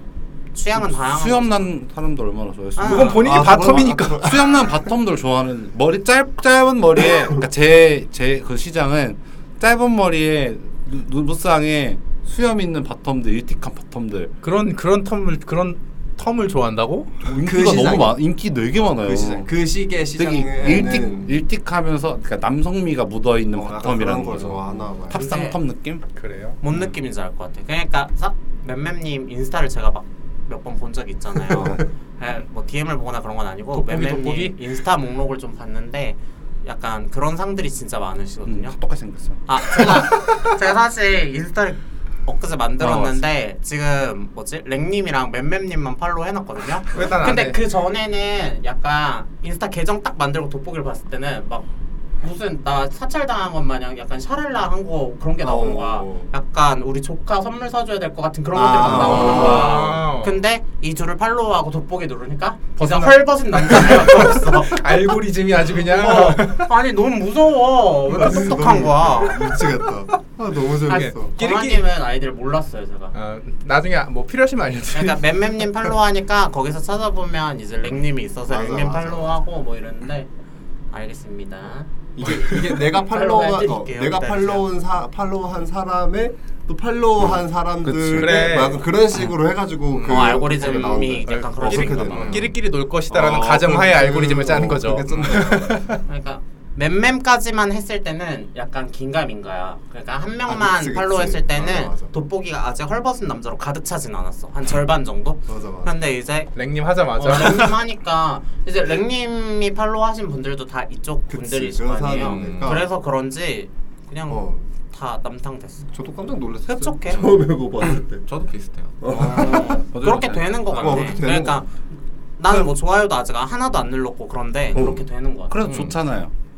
취향은 다양한. 수염난 사람도 얼마나 좋아했어 그건 본인이 아, 바텀이니까. 그건- 그러니까 수염난 바텀들 좋아하는 머리 짧 짧은 머리에 그러니까 제제 그 시장은 짧은 머리에 눈- 눈부쌍에 수염 있는 바텀들 일틱한 바텀들 그런 그런 텀을 그런 텀을 좋아한다고? 인기가 너무 그 시장이- 많 인기 되게 많아요. 그 시장 그 시계 되게 일틱 시장에는 일틱하면서 그러니까 남성미가 묻어 있는 어, 약간 그런 바텀이라는 걸 거죠. 좋아하나 봐요. 탑상 텀 느낌? 음, 그래요. 뭔 느낌인지 알 것 같아. 그러니까 싹 맴맴님 인스타를 제가 막 몇 번 본 적 있잖아요. 예, 뭐 DM을 보거나 그런 건 아니고 네. 돋보기, 돋보기? 맴맴님 인스타 목록을 좀 봤는데 약간 그런 상들이 진짜 음, 많으시거든요. 똑같이 생겼어. 아 제가 제가 사실 인스타를 엊그제 만들었는데 지금 뭐지 랭님이랑 맴맴님만 팔로우 해놨거든요. 왜 나는 안 근데 해? 그 전에는 약간 인스타 계정 딱 만들고 돋보기를 봤을 때는 막 무슨 나 사찰당한 것 마냥 약간 샤랄라 한 거 그런 게 나오는 거야. 어. 약간 우리 조카 선물 사줘야 될 것 같은 그런 아. 것들이 막 나오는 아. 거야. 근데 이 둘을 팔로우하고 돋보기 누르니까 진짜 벗어나- 헐벗은 남자가 없어. 알고리즘이 아주 그냥 어, 아니 너무 무서워. 왜 이렇게 똑똑한 거야? 미치겠다. 아 너무 재밌어. 끼리끼리- 거마님은 아이디를 몰랐어요 제가. 아, 나중에 뭐 필요하시면 알려드릴게요. 그러니까 맴맴님 팔로우하니까 거기서 찾아보면 이제 랭님이 있어서 맞아, 랭님 맞아, 팔로우하고 뭐 이러는데 알겠습니다. 이게 이게 내가 팔로우 팔로우한 어, 해드릴게요. 내가 기다리세요. 팔로우한 사 팔로우한 사람의 또 팔로우한 그치. 사람들 그래. 음. 막 그런 식으로 해가지고 어, 알고리즘이 약간 그런 음. 게 아, 그, 식인가 어, 되나? 봐요. 끼리끼리 놀 것이다라는 가정하에 알고리즘을 어, 짜는 거죠. 그러니까 맴맴까지만 했을 때는 약간 긴가민가야. 그러니까 한 명만 아, 그치, 그치. 팔로우했을 때는 맞아, 맞아. 돋보기가 아직 헐벗은 남자로 가득 차진 않았어. 한 절반 정도. 맞아, 맞아. 그런데 이제 랭님 하자마자 어, 랭님 하니까 이제 랭님이 팔로우하신 분들도 다 이쪽 그치, 분들이실 거 그런 아니에요. 사람이니까. 그래서 그런지 그냥 어. 다 남탕됐어. 저도 깜짝 놀랐어요. 흡족해. 처음에 그거 봤을 때. 저도 비슷해요. 어, 그렇게 맞아요. 되는 것 어, 같아. 그렇게 되는 그러니까 것 나는 뭐 좋아요도 아직 하나도 안 눌렀고 그런데 어. 그렇게 되는 것 같아. 그래도 좋잖아요.